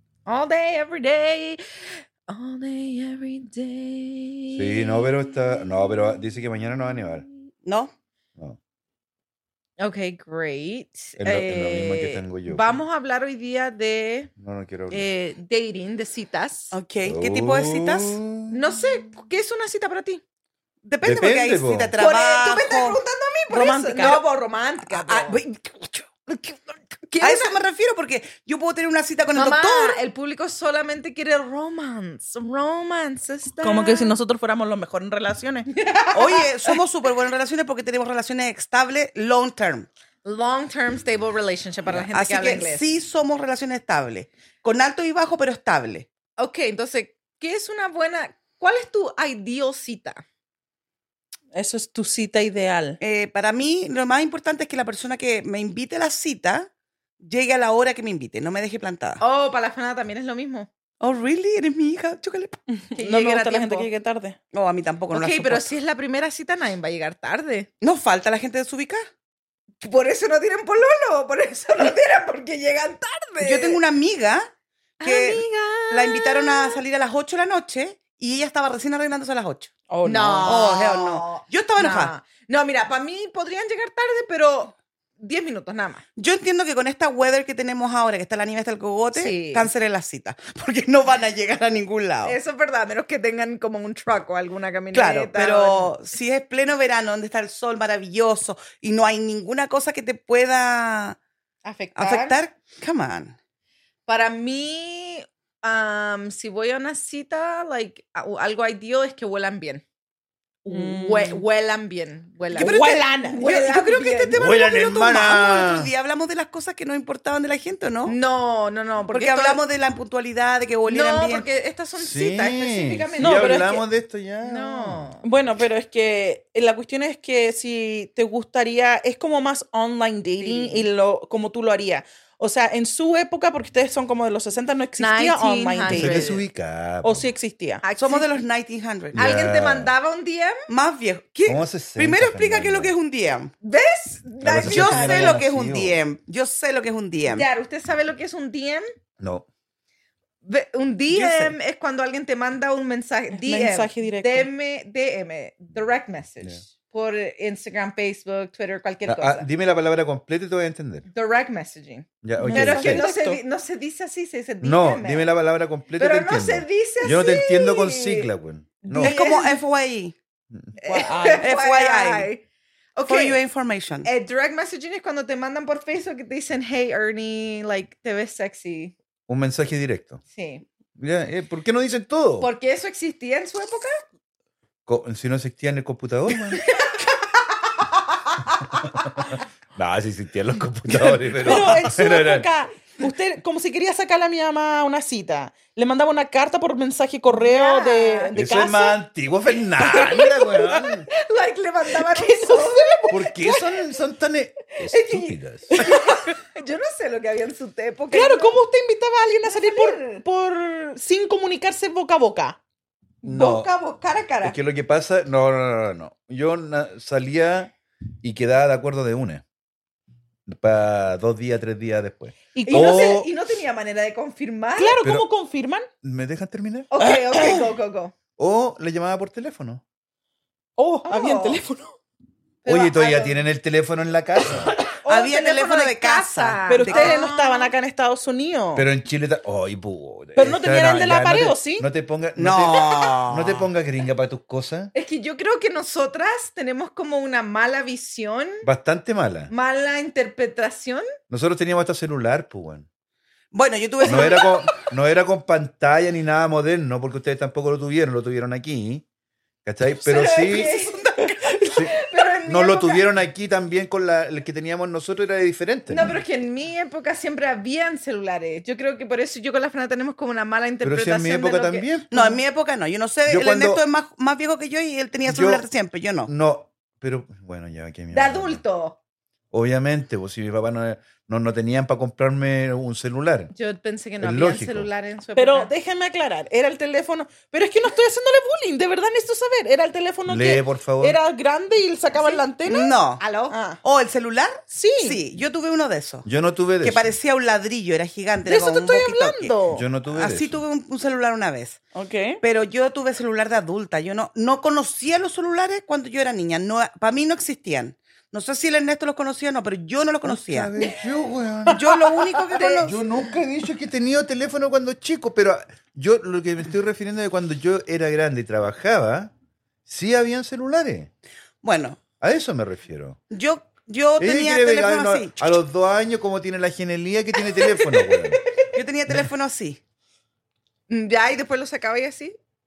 All day, every day. All day, every day. Sí, no, pero está. No, pero dice que mañana no va a nevar. ¿No? No. Ok, great. lo- es lo mismo que Eh, tengo yo. pues. Vamos a hablar hoy día de No, no quiero. hablar. eh, dating, de citas. Ok, ¿qué tipo de citas? Oh. No sé, ¿qué es una cita para ti? Depende, porque hay Depende, po. cita de Por- Por- eh, tú trabajo. me estás preguntando a mí por Romántica. eso. No, por romántica. pues. Ah, po. uy, a eso me refiero porque yo puedo tener una cita con el Mamá, doctor. el público solamente quiere romance. Romance. está. Como que si nosotros fuéramos los mejores en relaciones. Oye, somos súper buenas en relaciones porque tenemos relaciones estables long term. Long term stable relationship para la gente Así que habla que, inglés. sí somos relaciones estables. Con alto y bajo, pero estable. Ok, entonces, ¿qué es una buena. ¿Cuál es tu ideal cita? Eso es tu cita ideal. Eh, para mí, lo más importante es que la persona que me invite a la cita llegue a la hora que me invite, no me deje plantada. Oh, Oh, para la fanada también es lo mismo. really? ¿Eres mi hija? Chúcale. Que No me lleguen a gusta la gente tiempo. que llegue tarde. No, a mí tampoco. No la ok, pero soporto. si es la primera cita, nadie va a llegar tarde. ¿No falta la gente desubicada? Por eso no tienen pololo, por eso no tienen, porque llegan tarde. Yo tengo una amiga que Ah, Amiga. la invitaron a salir a las 8 de la noche y ella estaba recién arreglándose a las 8. Oh, No. Oh, hell no. Yo estaba enojada. No, no, mira, para mí podrían llegar tarde, pero 10 minutos nada más. Yo entiendo que con esta weather que tenemos ahora, que está la nieve hasta el cogote, Sí. cancelen las citas, porque no van a llegar a ningún lado. Eso es verdad, a menos que tengan como un truck o alguna camioneta. Claro, pero si es pleno verano, donde está el sol maravilloso y no hay ninguna cosa que te pueda Afectar. afectar, come on. Para mí, um, si voy a una cita, like, a- algo ideal es que huelan bien. hue- huelan bien. Huelan. ¿Qué, pero este- Huelan, Mm. yo- Yo, huelan creo que este bien. tema Huelan, no lo tomamos hermana. el otro día. Hablamos de las cosas que nos importaban de la gente, ¿o no? No, no, no. porque Porque, esto- hablamos de la puntualidad, de que volvieran No, bien. porque estas son Sí, citas específicamente. No, ya pero es que- hablamos de esto ya. No. Bueno, pero es que eh, la cuestión es que si te gustaría, es como más online dating y lo como tú lo harías. O sea, en su época, porque ustedes son como de los 60, no existía 1900. online Se dating. desubica. O sí existía. Ah, Somos sí. de los 1900. Ah, ¿Alguien Ya. te mandaba un DM? Más viejos. ¿Qué? ¿Cómo se siente, Primero explica qué es Fernanda? lo que es un DM. ¿Ves? La cosa Yo es que sé era lo que es un masivo. DM. Yo sé lo que es un DM. Claro, ¿usted sabe lo que es un DM? No. Ve- Un Yo DM es cuando alguien te manda un mensaje. DM, Mensaje directo. DM, DM, direct message. Ya. Por Instagram, Facebook, Twitter, cualquier Ah, cosa. ah, dime la palabra completa y te voy a entender. direct messaging. Ya, ok, Pero es que perfecto. no se, Perfecto. di- no se dice así, se dice DM. No, dime la palabra completa. y Pero te no se entiendo. dice así. Yo no te entiendo con sigla, güey. No. Es como E, FYI. FYI. Ok. For your information. eh, direct messaging es cuando te mandan por Facebook y te dicen, hey Ernie, like, te ves sexy. Un mensaje directo. Sí. Ya, eh, ¿Por qué no dicen todo? Porque eso existía en su época. Co- Si no existía en el computador, güey. no, sí existían los computadores, pero. Pero en su pero eran- época, usted, como si quería sacar a mi mamá a una cita, le mandaba una carta por mensaje correo Ya. de, Eso de es casa. más antiguo, Fernanda, weón. Like, le mandaban un Eso sí. ¿Por qué son, son tan e- estúpidas? Yo no sé lo que había en su época. Claro, No. ¿cómo usted invitaba a alguien a salir por, por sin comunicarse boca a boca? No. Boca a boca, cara a cara. Es que lo que pasa, no, no, no, no, no. Yo na- salía y quedaba de acuerdo de una. Para dos días, tres días después. Y, Y, no se- Oh. y no tenía manera de confirmar. claro, Pero- ¿cómo confirman? ¿Me dejan terminar? Ok, ok, go, go, go. O le llamaba por teléfono. Oh, había Oh. un teléfono. Pero Oye, todavía algo- tienen el teléfono en la casa. O Había teléfono de casa. Pero de ustedes que- no estaban acá en Estados Unidos. Pero en Chile. ta- Ay, puta. Pero no Esta- tenían el de la ya, pared, te- ¿o sí? No te pongas. No. No. te- no te pongas gringa para tus cosas. Es que yo creo que nosotras tenemos como una mala visión, Bastante mala. mala interpretación. Nosotros teníamos hasta celular, pues, weón. Bueno, yo tuve No era, con, no era con pantalla ni nada moderno, porque ustedes tampoco lo tuvieron, lo tuvieron aquí. ¿Cachai? Pero sí, sí, Pero en mi no lo época- tuvieron aquí también con la el que teníamos nosotros, era diferente. No, pero es que en mi época siempre habían celulares. Yo creo que por eso yo con la Fran tenemos como una mala Pero sí, interpretación. en mi de lo época que- también. No, en mi época no. Yo no sé. Yo el cuando- Ernesto es más, más viejo que yo y él tenía Yo- celular de siempre. Yo no. No, pero bueno, ya que De adulto. Obviamente, pues si mi papá no, no, no tenían para comprarme un celular. Yo pensé que no Es había lógico. celulares en su época. Pero déjenme aclarar, era el teléfono. Pero es que no estoy haciéndole bullying, de verdad necesito saber. Era el teléfono Lee, que por favor. era grande y sacaban la antena. No. ¿Aló? Ah, ¿O el celular? sí. Sí, yo tuve uno de esos. Yo no tuve de que eso. parecía un ladrillo, era gigante. De era eso te como un estoy walkie-talkie. hablando. Yo no tuve de Así eso. tuve un, un celular una vez. Ok. Pero yo tuve celular de adulta. Yo no, no conocía los celulares cuando yo era niña. No, para mí no existían. No sé si el Ernesto los conocía o no, pero yo no los A conocía. ver, yo, weón. Yo lo único que conocía. Yo nunca he dicho que he tenido teléfono cuando chico, pero yo lo que me estoy refiriendo de cuando yo era grande y trabajaba, sí habían celulares. Bueno, A eso me refiero. yo, yo Ella tenía quiere teléfono pegarnos así. a los dos años, como tiene la genialidad que tiene teléfono, weón. Yo tenía teléfono así. Mm, Ya, y después lo sacaba y así.